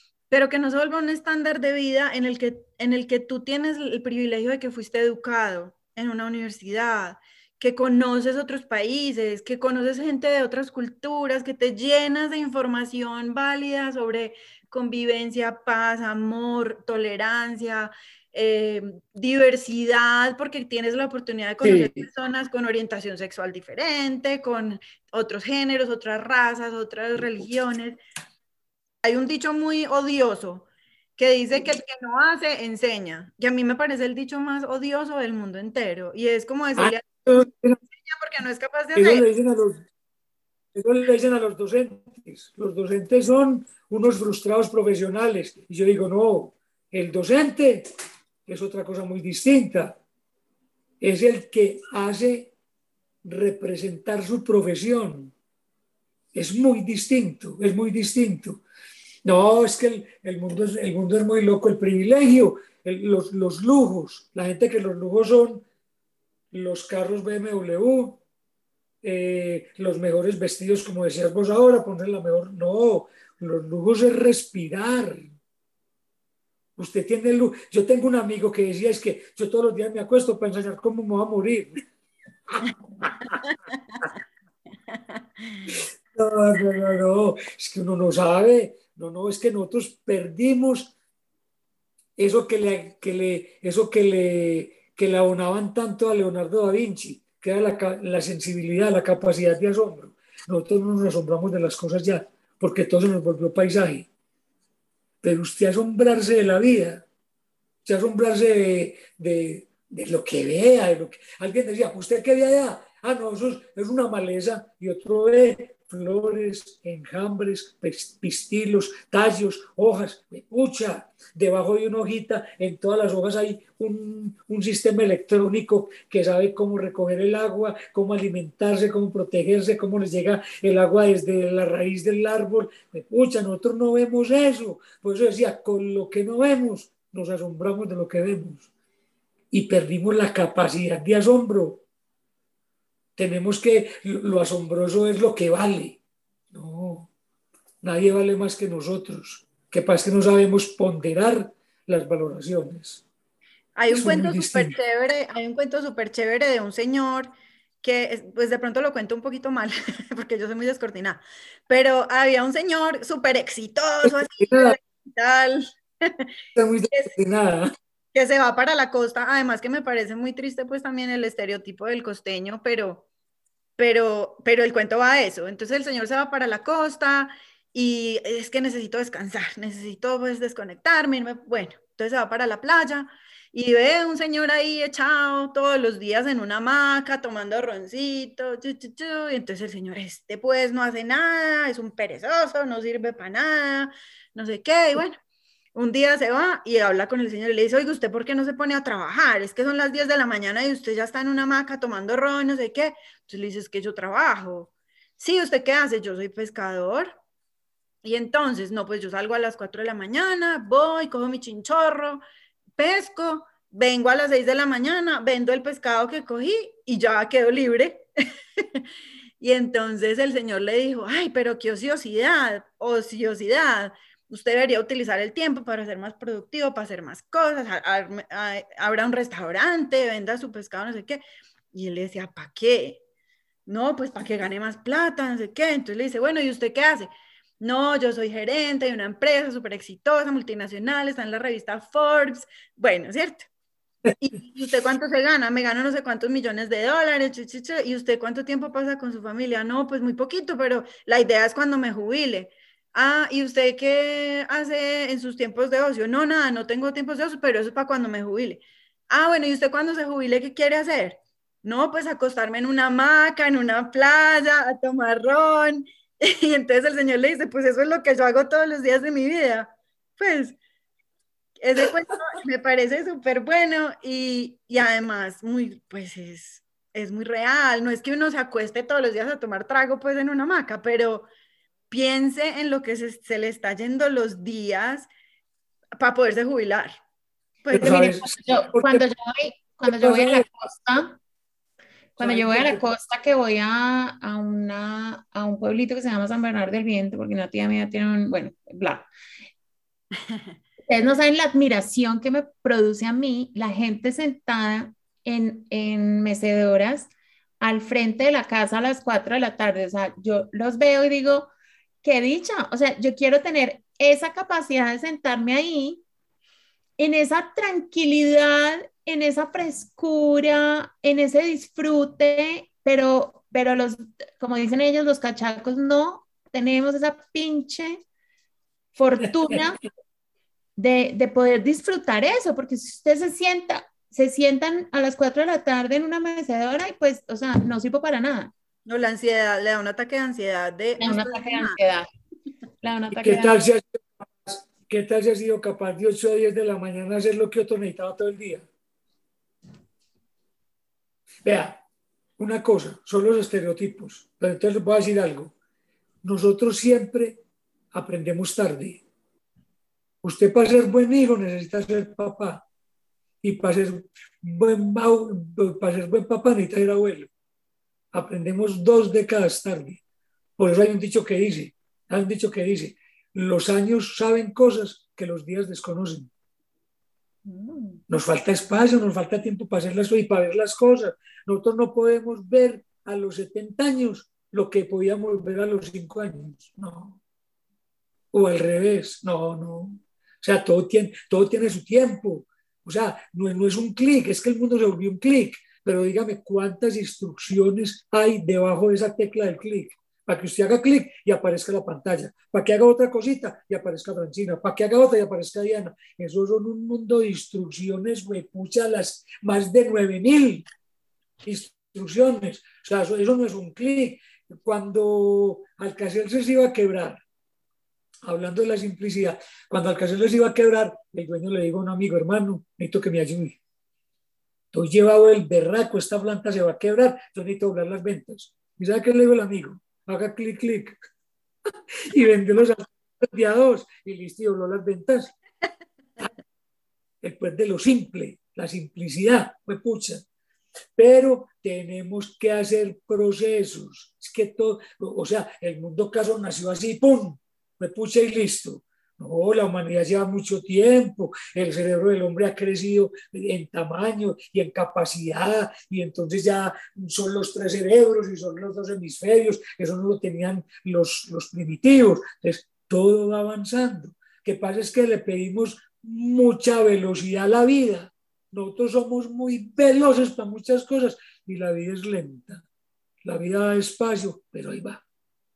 Pero que no se vuelva un estándar de vida en el que, en el que tú tienes el privilegio de que fuiste educado en una universidad, que conoces otros países, que conoces gente de otras culturas, que te llenas de información válida sobre convivencia, paz, amor, tolerancia, eh, diversidad, porque tienes la oportunidad de conocer personas con orientación sexual diferente, con otros géneros, otras razas, otras religiones. Hay un dicho muy odioso que dice que el que no hace, enseña. Y a mí me parece el dicho más odioso del mundo entero. Y es como decirle ah, porque no es capaz de hacer. Eso le dicen a los docentes. Los docentes son unos frustrados profesionales. Y yo digo, no, el docente es otra cosa muy distinta. Es el que hace representar su profesión. Es muy distinto, es muy distinto. No, es que el, mundo, es, el mundo es muy loco, el privilegio, los, los lujos, la gente que los lujos son los carros BMW, eh, los mejores vestidos, como decías vos ahora, poner la mejor. No, los lujos es respirar. Usted tiene luz. Yo tengo un amigo que decía es que yo todos los días me acuesto para enseñar cómo me voy a morir. No, no, no, no, es que uno no sabe. No, no, es que nosotros perdimos eso que le, que le, eso que le, que le abonaban tanto a Leonardo da Vinci, que era la, la sensibilidad, la capacidad de asombro. Nosotros no nos asombramos de las cosas ya, porque todo se nos volvió paisaje. Pero usted asombrarse de la vida, usted asombrarse de, de, lo que vea, de lo que... Alguien decía, ¿usted qué ve allá? Ah, no, eso es, es una maleza. Y otro ve flores, enjambres, pistilos, tallos, hojas, pucha, debajo de una hojita, en todas las hojas hay un, un, sistema electrónico que sabe cómo recoger el agua, cómo alimentarse, cómo protegerse, cómo les llega el agua desde la raíz del árbol. Pucha, nosotros no vemos eso. Por eso decía, con lo que no vemos, nos asombramos de lo que vemos. Y perdimos la capacidad de asombro tenemos que, lo asombroso es lo que vale. No, nadie vale más que nosotros. Que pasa que no sabemos ponderar las valoraciones. Hay un cuento súper chévere, hay un cuento súper chévere de un señor que, pues de pronto lo cuento un poquito mal, porque yo soy muy descoordinada, pero había un señor súper exitoso, así, tal, muy descoordinada que se va para la costa, además que me parece muy triste pues también el estereotipo del costeño, pero, pero, pero el cuento va a eso. Entonces el señor se va para la costa y es que necesito descansar, necesito pues desconectarme, irme, bueno, entonces se va para la playa y ve un señor ahí echado todos los días en una hamaca tomando roncito, y entonces el señor, este pues no hace nada, es un perezoso, no sirve para nada, no sé qué, y bueno, un día se va y habla con el señor y le dice, oiga, ¿usted por qué no se pone a trabajar? Es que son las 10 de la mañana y usted ya está en una hamaca tomando ron, no sé qué. Entonces le dice, es que yo trabajo. Sí, ¿usted qué hace? Yo soy pescador. Y entonces, no, pues yo salgo a las 4 de la mañana, voy, cojo mi chinchorro, pesco, vengo a las 6 de la mañana, vendo el pescado que cogí y ya quedo libre. y entonces el señor le dijo, ay, pero qué ociosidad, ociosidad usted debería utilizar el tiempo para ser más productivo, para hacer más cosas, habrá un restaurante, venda su pescado, no sé qué. Y él le decía, ¿para qué? No, pues para que gane más plata, no sé qué. Entonces le dice, bueno, ¿y usted qué hace? No, yo soy gerente de una empresa súper exitosa, multinacional, está en la revista Forbes. Bueno, ¿cierto? ¿Y usted cuánto se gana? Me gano no sé cuántos millones de dólares. ¿Y usted cuánto tiempo pasa con su familia? No, pues muy poquito, pero la idea es cuando me jubile. Ah, ¿y usted qué hace en sus tiempos de ocio? No, nada, no tengo tiempos de ocio, pero eso es para cuando me jubile. Ah, bueno, ¿y usted cuando se jubile qué quiere hacer? No, pues acostarme en una hamaca, en una playa, a tomar ron. Y entonces el señor le dice, pues eso es lo que yo hago todos los días de mi vida. Pues ese cuento me parece súper bueno y, y, además muy, pues es, es muy real. No es que uno se acueste todos los días a tomar trago pues en una hamaca, pero piense en lo que se, se le está yendo los días para poderse jubilar. Pues, mire, cuando, yo, voy, cuando yo voy a la costa, cuando yo voy a la costa, que voy a, a, una, a un pueblito que se llama San Bernardo del Viento, porque una tía mía tiene un, bueno, bla. Ustedes no saben la admiración que me produce a mí la gente sentada en, en mecedoras al frente de la casa a las 4 de la tarde. O sea, yo los veo y digo, qué dicha. O sea, yo quiero tener esa capacidad de sentarme ahí, en esa tranquilidad, en esa frescura, en ese disfrute, pero, pero los, como dicen ellos, los cachacos no tenemos esa pinche fortuna de, de poder disfrutar eso, porque si usted se sienta, se sientan a las 4 de la tarde en una mecedora y pues, o sea, no sirvo para nada. No, la ansiedad, le da un ataque de ansiedad. De, le da un ataque de ansiedad. ¿Qué, tal si ¿Qué tal si ha sido capaz de 8 a 10 de la mañana hacer lo que otro necesitaba todo el día? Vea, una cosa, son los estereotipos, pero entonces les voy a decir algo. Nosotros siempre aprendemos tarde. Usted para ser buen hijo necesita ser papá. Y para ser buen, para ser buen papá necesita ser abuelo. Aprendemos dos décadas tarde. Por eso hay un dicho que dice, han dicho que dice, los años saben cosas que los días desconocen. Nos falta espacio, nos falta tiempo para hacerlas y para ver las cosas. Nosotros no podemos ver a los 70 años lo que podíamos ver a los 5 años. No. O al revés. No, no. O sea, todo tiene, todo tiene su tiempo. O sea, no, no es un clic, es que el mundo se volvió un clic. Pero dígame cuántas instrucciones hay debajo de esa tecla del clic para que usted haga clic y aparezca la pantalla, para que haga otra cosita y aparezca Francina, para que haga otra y aparezca Diana. Eso son un mundo de instrucciones, me pucha las más de 9000 instrucciones. O sea, eso, no es un clic. Cuando Alcacer se iba a quebrar, hablando de la simplicidad, cuando Alcacer les iba a quebrar, el dueño le dijo a un amigo, hermano, necesito que me ayude. Estoy llevado el berraco, esta planta se va a quebrar, yo necesito doblar las ventas. ¿Y sabe qué le dijo el amigo? haga clic, clic y venderlos a día dos y listo, y dobló las ventas. Después de lo simple, la simplicidad, fue pucha. Pero tenemos que hacer procesos. Es que todo, o sea, el mundo caso nació así, ¡pum! Fue pucha y listo. No, la humanidad lleva mucho tiempo, el cerebro del hombre ha crecido en tamaño y en capacidad, y entonces ya son los tres cerebros y son los dos hemisferios, eso no lo tenían los, los primitivos. Entonces, todo va avanzando. Lo que pasa es que le pedimos mucha velocidad a la vida. Nosotros somos muy veloces para muchas cosas y la vida es lenta. La vida va despacio, pero ahí va.